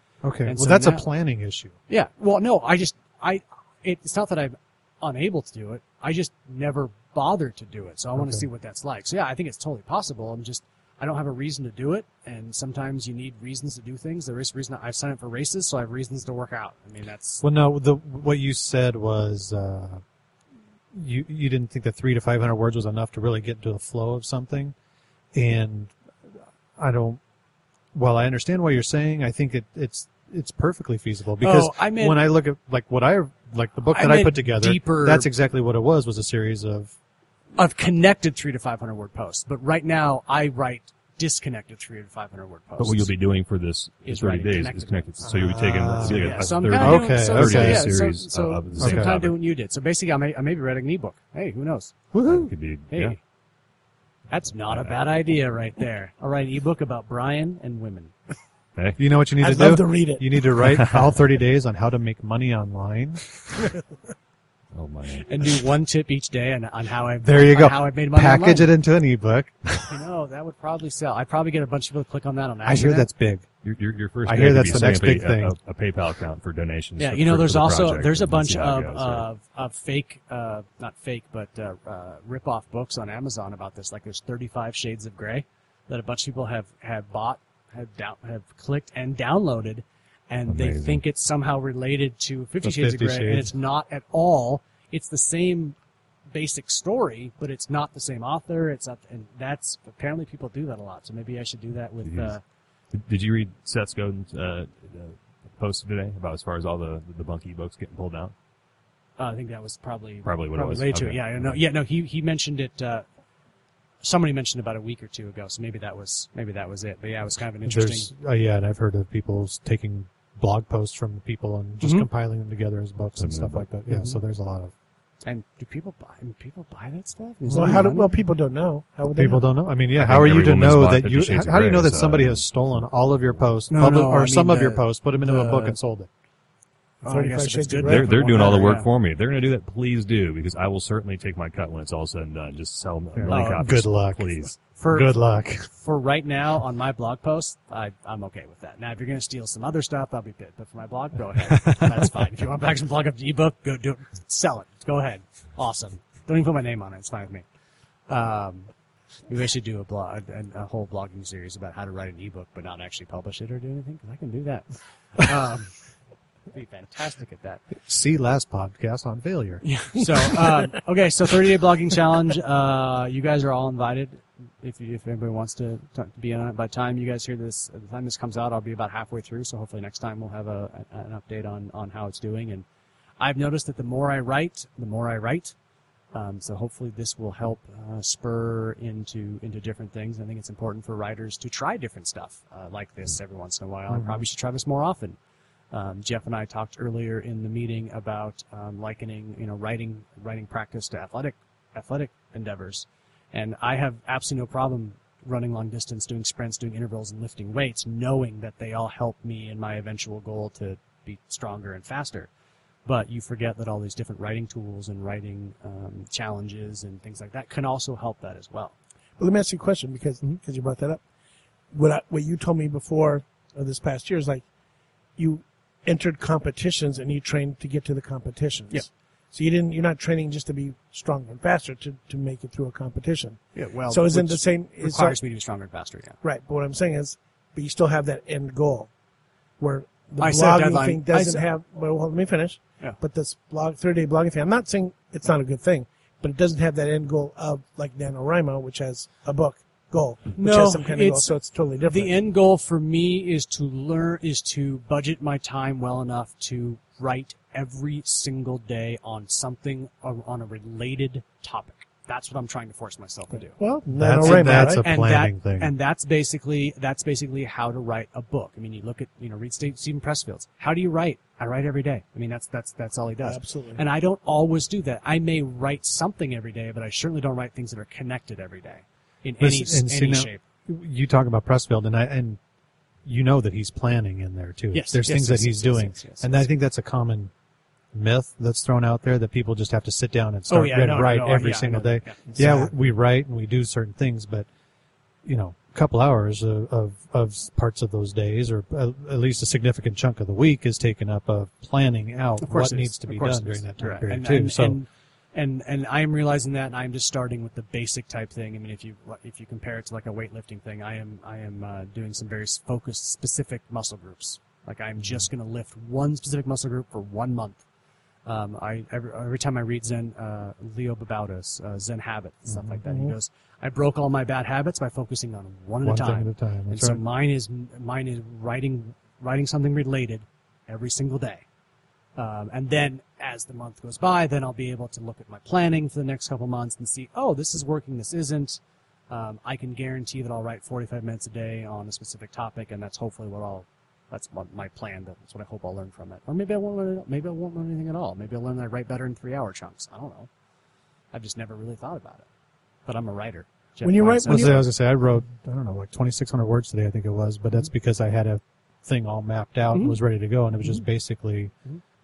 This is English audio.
okay, and well so that's now- a planning issue. Yeah. Well, no, I just I it, it's not that I'm unable to do it. I just never bothered to do it. So I want Okay. to see what that's like. So yeah, I think it's totally possible. I'm just I don't have a reason to do it, and sometimes you need reasons to do things. There is reason I've signed up for races, so I have reasons to work out. I mean, that's Well, no, the what you said was uh, you you didn't think that three to five hundred words was enough to really get into the flow of something, and I don't. While I understand what you're saying, I think it, it's it's perfectly feasible because Oh, I meant- when I look at like what I like the book I that I, meant put together, deeper- that's exactly what it was was a series of I've connected three to five hundred word posts, but right now I write disconnected three to five hundred word posts. But what you'll be doing for this Is 30 writing days connected is connected. So you'll be taking Ah. it's like a, yeah, a so I'm 30, kind of Okay, doing, so, okay. so, yeah, so, series so, of the so same kind of topic. doing what you did. So basically, I may, I may be writing an ebook. Hey, who knows? It could be, Hey, yeah. that's not Uh, a bad idea right there. I'll write an ebook about Brian and women. Hey. you know what you need I'd to love do. to read it. you need to write all 30 days on how to make money online. Oh my. And do one tip each day on, on how I've There you on go. How I've made money. Package online. it into an ebook. You know that would probably sell. I'd probably get a bunch of people to click on that on I hear accident. that's big. Your, your, your first I day hear could that's be the setting next up a- big a- thing. A, a PayPal account for donations. Yeah, for- you know, for- there's for the also project there's a and then bunch see how of it goes, yeah. of, of fake, uh, not fake, but uh, uh, rip-off books on Amazon about this. Like there's 35 Shades of Gray that a bunch of people have have bought, have down, have clicked and downloaded, and they Amazing. think it's somehow related to Fifty The Shades 50 of Gray, and Shades. it's not at all. It's the same basic story, but it's not the same author. It's not, and that's apparently people do that a lot. So maybe I should do that with. Jeez. Uh, Did, did you read Seth Godin's uh, uh, post today about as far as all the the bunk ebooks getting pulled down? Uh, I think that was probably Probably what it was. related to it. Okay. Yeah, yeah, no, yeah, no. He he mentioned it. Uh, somebody mentioned about a week or two ago, so maybe that was maybe that was it. But yeah, it was kind of an interesting. There's, uh, yeah, and I've heard of people s- taking blog posts from people and just Mhm. compiling them together as books and Mhm. stuff like that. Yeah, so there's a lot of And do people buy? I mean, people buy that stuff? Is Well, there how do, money? well, people don't know. How would they people know? don't know. I mean, yeah, I how are think you every to woman's know bought that Fifty you? Shades of How do you know Grey, that so- somebody has stolen all of your posts, No, public, no, or I some mean of your the- posts, put them into a book the- and sold it? Oh, I 35 guess if Shades it's of good, Grey. They're, for they're one doing all the hour, work yeah. for me. If they're going to do that, please do, because I will certainly take my cut when it's all said and done. Just sell me a million Oh, copies. good luck. Please. For, Good luck. for right now on my blog post, I, I'm okay with that. Now, if you're going to steal some other stuff, I'll be pissed. But for my blog, go ahead. That's fine. If you want Paxton Blog up to ebook, go do it. Sell it. Go ahead. Awesome. Don't even put my name on it. It's fine with me. Um, maybe I should do a blog, a, a whole blogging series about how to write an ebook, but not actually publish it or do anything, because I can do that. Um, be fantastic at that. See last podcast on failure. Yeah. So um, okay, so 30 day blogging challenge. Uh, you guys are all invited. If you, if anybody wants to t- be in on it, by the time you guys hear this, by the time this comes out, I'll be about halfway through. So hopefully next time we'll have a an update on on how it's doing. And I've noticed that the more I write, the more I write. Um, so hopefully this will help uh, spur into into different things. I think it's important for writers to try different stuff uh, like this every once in a while. I probably should try this more often. Um, Jeff and I talked earlier in the meeting about um, likening, you know, writing writing practice to athletic athletic endeavors, and I have absolutely no problem running long distance, doing sprints, doing intervals, and lifting weights, knowing that they all help me in my eventual goal to be stronger and faster. But you forget that all these different writing tools and writing um, challenges and things like that can also help that as well. Well, let me ask you a question because because you brought that up. What I, what you told me before of this past year is like you entered competitions and you trained to get to the competitions. Yeah. So you didn't. You're not training just to be stronger and faster to, to make it through a competition. Yeah, well, so isn't the same? Is requires me to be stronger and faster. Yeah. right. But what I'm saying is, but you still have that end goal, where the I said blogging deadline. thing I doesn't said- have. Well, hold- let me finish. Yeah. But this blog, 30 day blogging thing. I'm not saying it's not a good thing, but it doesn't have that end goal of like NaNoWriMo, which has a book goal, which No, has some kind of goal. it's- So it's totally different. The end goal for me is to learn, is to budget my time well enough to write every single day on something or on a related topic. That's what I'm trying to force myself to do. Well, That's- NaNoWriMo, that's right? a- planning that, thing. And that's basically that's basically how to write a book. I mean, you look at you know read Ste- Stephen Pressfield's. How do you write? I write every day. I mean, that's that's that's all he does. Absolutely. And I don't always do that. I may write something every day, but I certainly don't write things that are connected every day in any Listen, and see any now- shape. You talk about Pressfield, and I and you know that he's planning in there too. Yes, there's yes, things yes, that yes, he's yes, doing, yes, yes, and I think that's a common myth that's thrown out there that people just have to sit down and Oh, start yeah, and no, no, write no, every yeah, I single know day. that, Yeah, we write and we do certain things, but you know, a couple hours of, of of parts of those days, or uh, at least a significant chunk of the week, is taken up of planning out Of course what it is. needs to Of be course done it is. during that time Correct. period and, too. And, so. and, and and I'm realizing that, and I'm just starting with the basic type thing. I mean, if you if you compare it to like a weightlifting thing, I am I am uh, doing some very s- focused, specific muscle groups. Like I'm Mm-hmm. just going to lift one specific muscle group for one month. Um, I every, every time I read Zen uh, Leo Babautas, uh, Zen Habits, and stuff like that, he goes, "I broke all my bad habits by focusing on one, at Mm-hmm. One a thing time." at a time, And that's so right. mine is mine is writing writing something related every single day. Um, and then as the month goes by, then I'll be able to look at my planning for the next couple months and see, oh, this is working, this isn't. Um, I can guarantee that I'll write 45 minutes a day on a specific topic, and that's hopefully what I'll. That's my, my plan. That's what I hope I'll learn from it. Or maybe I won't learn. It, maybe I won't learn anything at all. Maybe I'll learn that I write better in three-hour chunks. I don't know. I've just never really thought about it. But I'm a writer. Jeff When you Weinstein. Well, When so you- I was gonna say I wrote I don't know like 2,600 words today I think it was, but Mm-hmm. that's because I had a thing all mapped out Mhm. and was ready to go, and it was Mm-hmm. just basically